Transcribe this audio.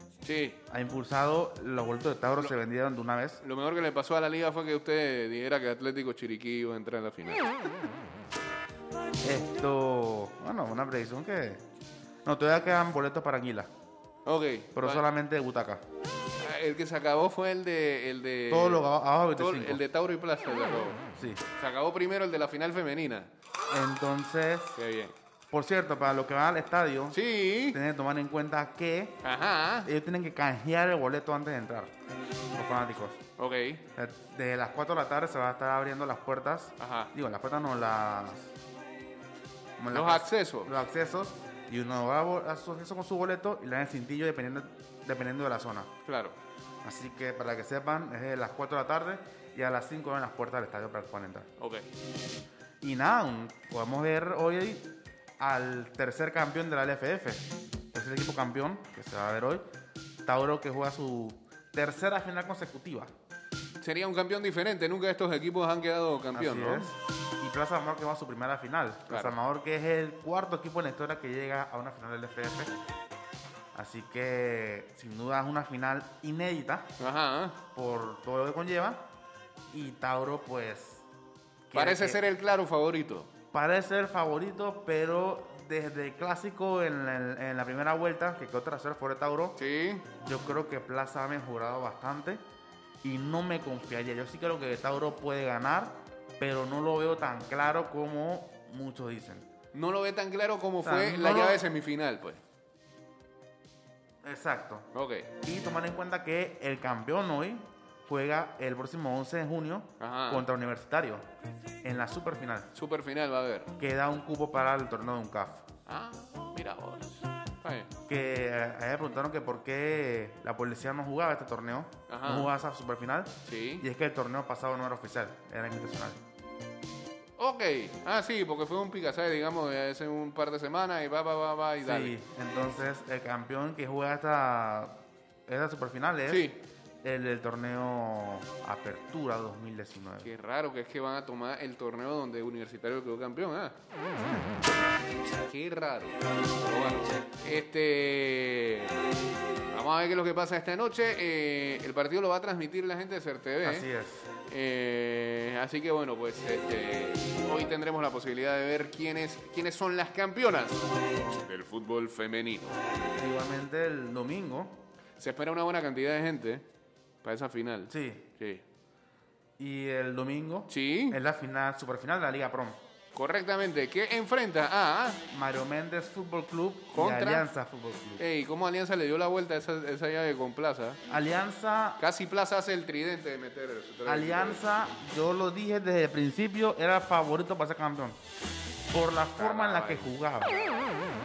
Sí. ha impulsado, los boletos de Tauro se vendieron de una vez. Lo mejor que le pasó a la liga fue que usted dijera que Atlético Chiriquí iba a entrar en la final. Esto, bueno, una predicción que... No, todavía quedan boletos para Anguila, Ok. pero va- solamente de butaca. Ah, El que se acabó fue el de. El de Todo lo Ah, abajo- abajo de Eh, todo- 25. El de Tauro y Plaza. se acabó. Sí. Se acabó primero el de la final femenina. Entonces, Qué bien. por cierto, para los que van al estadio, Sí. tienen que tomar en cuenta que Ajá. ellos tienen que canjear el boleto antes de entrar, los fanáticos. Ok. O sea, Desde las 4 de la tarde se van a estar abriendo las puertas. Ajá. Digo, las puertas no, las. como Los las- accesos. Los accesos. Y uno va a bo- a su acceso con su boleto y le dan el cintillo dependiendo, dependiendo de la zona. Claro. Así que para que sepan, es de las 4 de la tarde y a las 5 abren las puertas del estadio para que puedan entrar. Ok. Y nada, un- podemos ver hoy al tercer campeón de la LFF. Tercer equipo campeón que se va a ver hoy. Tauro que juega su tercera final consecutiva. Sería un campeón diferente. Nunca estos equipos han quedado campeón, Así ¿no? es. Y Plaza Amador que va a su primera final. Plaza Claro. Amador que es el cuarto equipo en la historia que llega a una final del FF. Así que sin duda es una final inédita Ajá. por todo lo que conlleva. Y Tauro pues... que- Parece que- ser el claro favorito. Parece el favorito, pero desde el clásico en la, en- en la primera vuelta, que quedó tercero fue Tauro, Sí. yo creo que Plaza ha mejorado bastante y no me confiaría. Yo sí creo que Tauro puede ganar, pero no lo veo tan claro como muchos dicen. No lo ve tan claro como O sea, fue no la lo- llave semifinal, pues. Exacto. Ok. Y tomar en cuenta que el campeón hoy juega el próximo 11 de junio Ajá. contra Universitario en la superfinal, Super final va a haber. que da un cupo para el torneo de un CAF. Ah, mira vos. Está bien. Que eh, a ella le preguntaron que por qué la policía no jugaba este torneo, Ajá. no jugaba esa superfinal. Sí. Y es que el torneo pasado no era oficial, era invitacional. Ok. Ah, sí, porque fue un picasay, digamos, de hace un par de semanas y va, va, va, va y dale. Sí, entonces el campeón que juega esta, esta superfinal es Sí. el del torneo Apertura 2019. Qué raro que es que van a tomar el torneo donde Universitario quedó campeón, ¿ah? Qué raro. Pero bueno, este. Vamos a ver qué es lo que pasa esta noche. Eh, el partido lo va a transmitir la gente de CERTV. Así es. Eh, así que bueno, pues este, hoy tendremos la posibilidad de ver quiénes, quiénes son las campeonas del fútbol femenino. Igualmente el domingo, Se espera una buena cantidad de gente para esa final. sí, Sí. y el domingo Sí. es la final, superfinal de la Liga Prom. Correctamente, que enfrenta a... Mario Méndez Fútbol Club Contra- y Alianza Fútbol Club. Ey, ¿cómo Alianza le dio la vuelta a esa, esa llave con Plaza? Alianza, Casi Plaza hace el tridente de meter... el- Alianza, yo lo dije desde el principio, era favorito para ser campeón. Por la forma en la que jugaba.